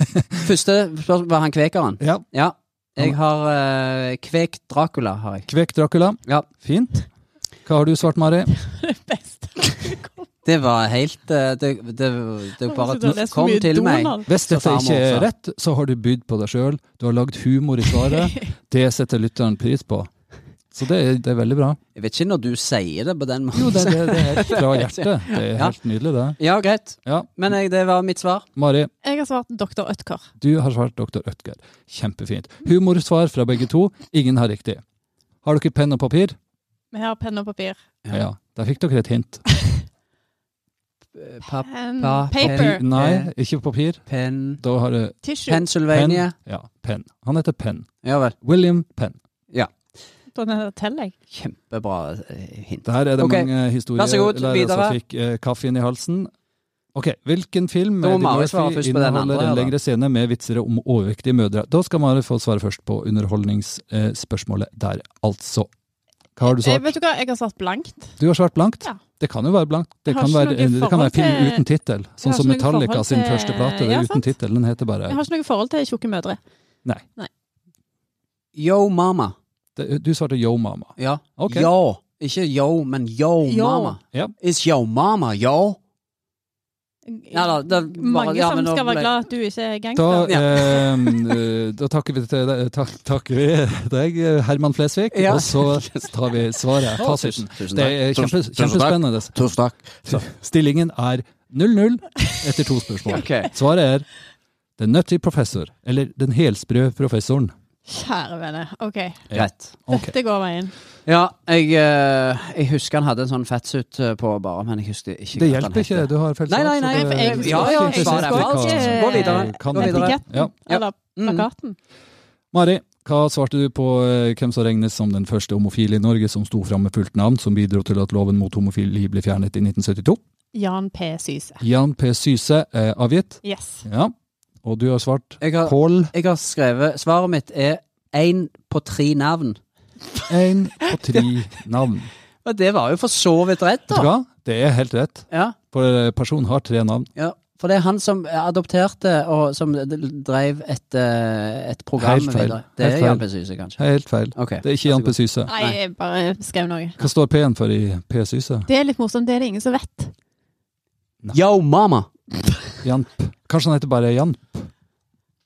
Første spørsmål var han kvekeren. Ja. Ja. Jeg har eh, kvekt Dracula, har jeg. Kvek Dracula. Ja. Fint. Hva har du svart, Mari? Best. Det var helt eh, Det, det, det var bare at nå kom til meg. Hvis Så dette samme ikke er også. rett, så har du bydd på deg sjøl. Du har lagd humor i svaret. Det setter lytteren pris på. Så det er, det er veldig bra. Jeg vet ikke når du sier det på den måten. Jo, det, det, det er helt fra hjertet. Det er Ja. helt nydelig, det. Ja, greit. Ja. Men jeg, det var mitt svar. Mari, Jeg har svart doktor Ødkar. du har svart dr. Ødger. Kjempefint. Humorsvar fra begge to. Ingen har riktig. Har dere penn og papir? Vi har penn og papir. Ja. Der fikk dere et hint. Pa Pen, Pa- paper, Nei, ikke papir. pen Da har du tissue. penn. Pennsylvania. Ja, penn. Han heter Penn. Ja vel. William Penn. Da teller jeg. Kjempebra eh, hint. Der er det Ok. mange historier Vær så god, lærere videre. som fikk eh, kaffe inn i halsen. Ok, Hvilken film Da må med Mari Eddie svare Murphy først på den andre inneholder her, en da. lengre scene med vitser om overvektige mødre? Da skal Mari få svare først på underholdningsspørsmålet der, altså. Hva har du Eh, svart? vet du hva, jeg har svart blankt. Du har svart blankt. Ja. Det kan jo være blankt. Jeg Det har kan ikke være, noe det kan være forhold film til- uten tittel. har Sånn ikke som noe Metallica forhold sin til- første plate. Det Ja, er sant. uten tittel. Den heter bare Jeg har ikke noe forhold til tjukke mødre. Yo mama. Det- Du svarte Yo Mama. Ja. Ok. Yo. Ikke yo, men yo, Yo. mama. Ja. Is yo mama yo? Ja, da, det, er bare, Mange ja, men som nå skal være ble- glad at du ikke er Da, gangster. Ja. ehm, eh, da takker vi til deg, tak, takker vi deg eh, Herman Flesvig, Ja. og så tar vi svaret, fasiten. Tusen Det er takk. kjempe, Tusen- tusen takk. kjempespennende. Tusen takk. Stillingen er 0-0 etter to spørsmål. Ok. Svaret er The Nutty Professor, eller Den helsprø professoren. Kjære vene. OK, Greit. Ok. dette går veien. Ja, jeg, eh, jeg husker han hadde en sånn fettsuit eh, på bare, men jeg husker Det ikke hva han hjelper ikke, heter. du har feil Nei, så nei, nei, det- for jeg- det- ja, det- ja, det- det- svar det- er feil. det- Gå videre, kan- gå videre. Etiketten, Ja. eller Mm. plakaten. Mari, hva svarte du på eh, hvem som regnes som den første homofile i Norge som sto fram med fullt navn, som bidro til at loven mot homofili ble fjernet i 1972? Jan P. Syse. Jan P. Syse er avgitt. Yes. Ja. Og du har svart Jeg har, Pål jeg har skrevet Svaret mitt er én på tre navn. én på tre navn. Og det var jo for så vidt Vet rett, du da. hva? Det er helt rett, Ja, for eh, personen har tre navn. ja. For det er han som adopterte og som drev et, eh, et program Helt feil. videre. Det Helt er feil. Jan P. Syse, kanskje. Helt feil. Ok. Det er ikke Jan P. Syse. Nei, jeg bare skrev noe. Hva står P-en for i P. Syse? Det er litt morsomt, det er det ingen som vet. Yo, mama! Jamp. Kanskje han heter bare Jamp?